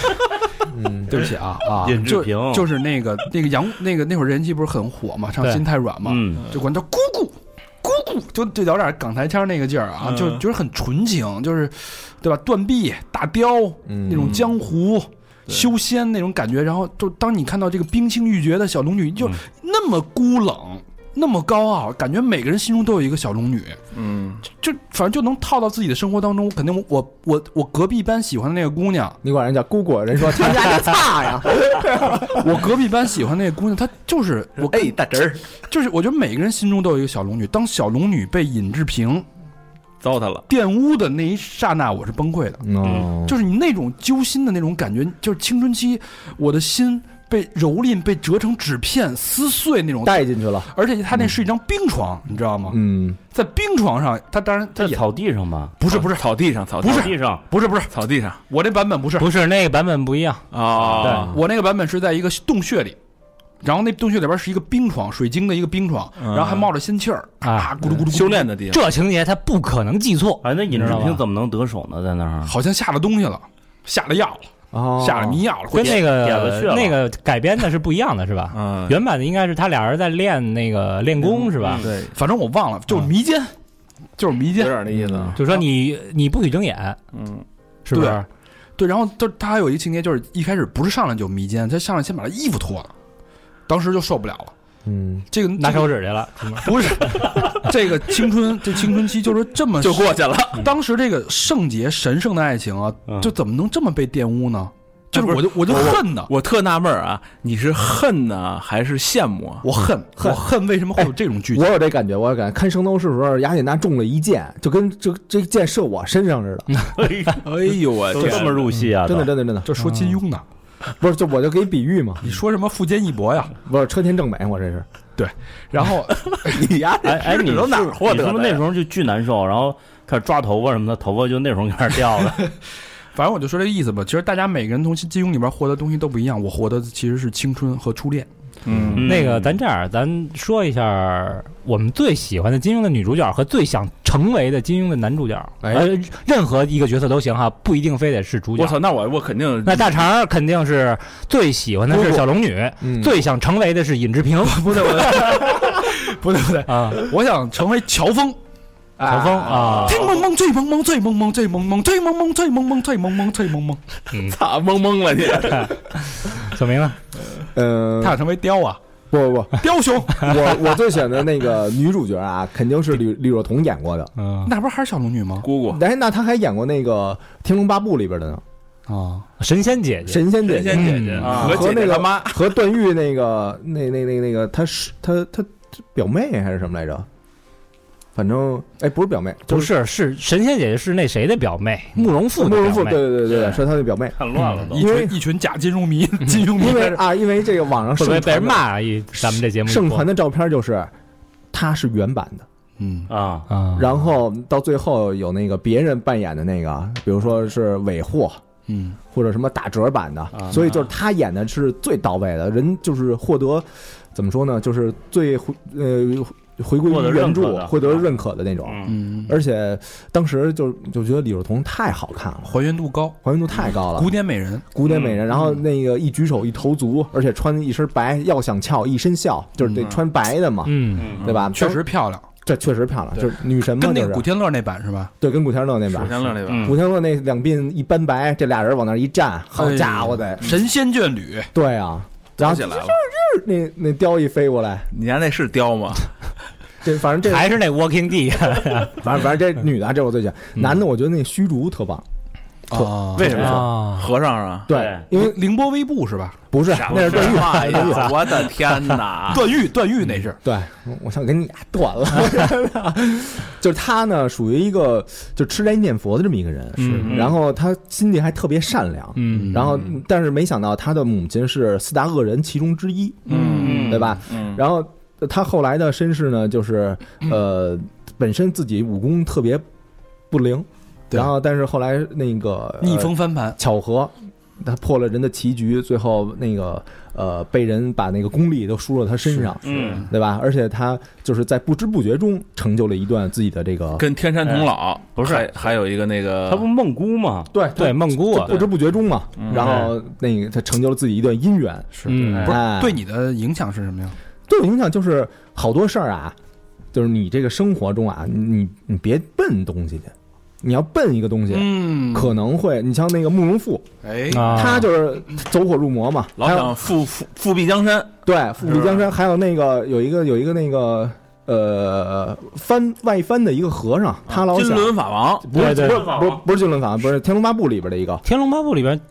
嗯，对不起啊啊，尹志就平就是那个那个杨那个那会儿人气不是很火嘛，唱《对心太软》嘛，嗯，就管他姑姑。姑姑就就有点港台腔那个劲儿啊，嗯就就是很纯情，就是，对吧？断臂、大雕嗯那种江湖对修仙那种感觉，然后就当你看到这个冰清玉洁的小龙女，就那么孤冷，那么高傲，感觉每个人心中都有一个小龙女，嗯，就反正就能套到自己的生活当中。肯定我我我隔壁班喜欢的那个姑娘，你管人叫姑姑，人说他家这差呀，我隔壁班喜欢那个姑娘，她就是我哎，大侄儿，就是我觉得每个人心中都有一个小龙女。当小龙女被尹志平糟蹋了，玷污的那一刹那，我是崩溃的，嗯就是你那种揪心的那种感觉，就是青春期我的心被蹂躏、被折成纸片、撕碎那种。带进去了，而且他那是一张冰床，你知道吗？嗯，在冰床上，他当然他在也草地上吧，不是不是草地上，草不是草地上，不是不是，草地上我这版本不是，不是那个版本不一样，啊，我那个版本是在一个洞穴里，然后那洞穴里边是一个冰床，水晶的一个冰床，嗯然后还冒着仙气儿啊，咕噜咕噜咕噜修炼的嗯地方，这情节他不可能记错，哎，那尹你知志道平吧怎么能得手呢？在那儿，好像下了东西了，下了药了，哦下了迷药了，跟那点了穴个了那个改编的是不一样的，是吧？嗯，原版的应该是他俩人在练那个练功，是嗯吧？对，反正我忘了，就是迷奸，就是迷有奸。点那意思啊，就说你你不许睁眼，嗯，是不对是？对，然后就他还有一个情节，就是一开始不是上来就迷奸，他上来先把他衣服脱了，当时就受不了了。嗯，这个拿这手个指去了，不是这个青春，这青春期就是这么就过去了，当时这个圣洁神圣的爱情啊，嗯就怎么能这么被玷污呢？就哎是不我就我就恨呢，我特纳闷儿啊，你是恨呢还是羡慕啊？我恨我恨，为什么会有这种剧情我？有这感觉，我有感觉看《圣斗士》的时候，雅典娜中了一箭，就跟这这箭射我身上似的，哎呦我都这么入戏啊，真的都真的真嗯的，这说金庸呢？不是就我就给比喻嘛，你说什么富坚义博呀？不是车田正美，我这是 然后你呀，哎哎，你都哪儿获你得是不是那时候就巨难受，然后开始抓头发什么的，头发就那时候开始掉了。反正我就说这意思吧。其实大家每个人从金庸里边获得的东西都不一样，我获得的其实是青春和初恋。嗯，那个，咱这样，咱说一下我们最喜欢的金庸的女主角和最想成为的金庸的男主角，哎呃，任何一个角色都行哈，不一定非得是主我嗯角。操，那我我肯 定那大肠肯定是最喜欢的是小龙女，嗯最想成为的是尹志平不对不对， 不对不对，啊，我想成为乔峰。乔峰啊，天蒙蒙，醉蒙蒙，醉蒙蒙，醉蒙蒙，醉蒙蒙，醉蒙蒙，醉蒙蒙，醉蒙蒙。操懵懵了你， 小明呢？呃他，想成为雕 啊，不不不，雕兄，我我最选的那个女主角啊，肯定是李李若彤演过的。嗯，那不是还是小龙女吗？姑姑哎，那她还演过那个《天龙八部》里边的呢，啊，神仙姐姐，神仙姐神姐仙姐姐嗯啊和姐那姐个他妈，和段誉那个那那那那个她是她她她表妹还是什么来着？反正哎，不是表妹，不就是是神仙姐姐是那谁的表妹，慕容复的慕容复，表对妹。对对对，对是她的表妹。看乱了都一因为群一群假金融 迷，金融迷因为啊，因为这个网上会盛不会传被人的骂啊？一咱们这节目一盛播传的照片就是，她是原版的，嗯，啊，啊，然后到最后有那个别人扮演的那个，比如说是尾货嗯，或者什么打折版的，所以就是她演的是最到位的，人就是获得怎么说呢，就是最回呃回归获得于原认可著，的获得认可的那种。嗯嗯，而且当时就就觉得李若彤太好看了，还原度高，还原度太高了古，典美人，古典美人，然后那个一举手一投足，而且穿一身白，要想翘一身笑，就是得嗯穿白的嘛，嗯，嗯对吧？确实漂亮。这确实漂亮，对就是女神嘛，嗯跟那就个古是天乐那版是吧？对，跟古天乐那首版，先乐那边，嗯古天乐那两鬓一斑白，这俩人往那儿一站，好家伙哎的呦，神仙眷侣，对啊，然后起来了。那那雕一飞过来，你家那是雕吗？这反嗯正这还是那 Walking 啊 D，反正反正这女的啊这我最喜欢，男的我觉得那虚竹特棒，啊，嗯为什么啊，和尚啊？对，对因为凌波微步是吧？不是啥那是段誉，哎呀，我的天哪！段誉，段誉那是对，我想给你俩断了。 就是他呢，属于一个就吃斋念佛的这么一个人，嗯然后他心地还特别善良，嗯，然后但是没想到他的母亲是四大恶人其中之一，嗯对吧？嗯，然后呃他后来的身世呢，就是呃，本身自己武功特别不灵，对然后但是后来那个呃逆风翻盘，巧合，他破了人的棋局，最后那个呃被人把那个功力都输到他身上，嗯对吧？而且他就是在不知不觉中成就了一段自己的这个， 跟天山童姥不是还还有一个那个他不梦姑吗？对对梦姑啊不知不觉中嘛。然后那个他成就了自己一段姻缘，是嗯不哎是对你的影响是什么呀？对我影响就是好多事儿啊，就是你这个生活中啊，你你别奔东西去，你要奔一个东西。嗯可能会，你像那个慕容复，哎，啊他就是走火入魔嘛，老还有想复复复辟江山，对，富比江山，还有那个有一个有一个那个呃翻外翻的一个和尚，他老金想轮法王不是对不对是不是不是金轮法，不是《天龙八部》里边的一个， 《天龙八部》里边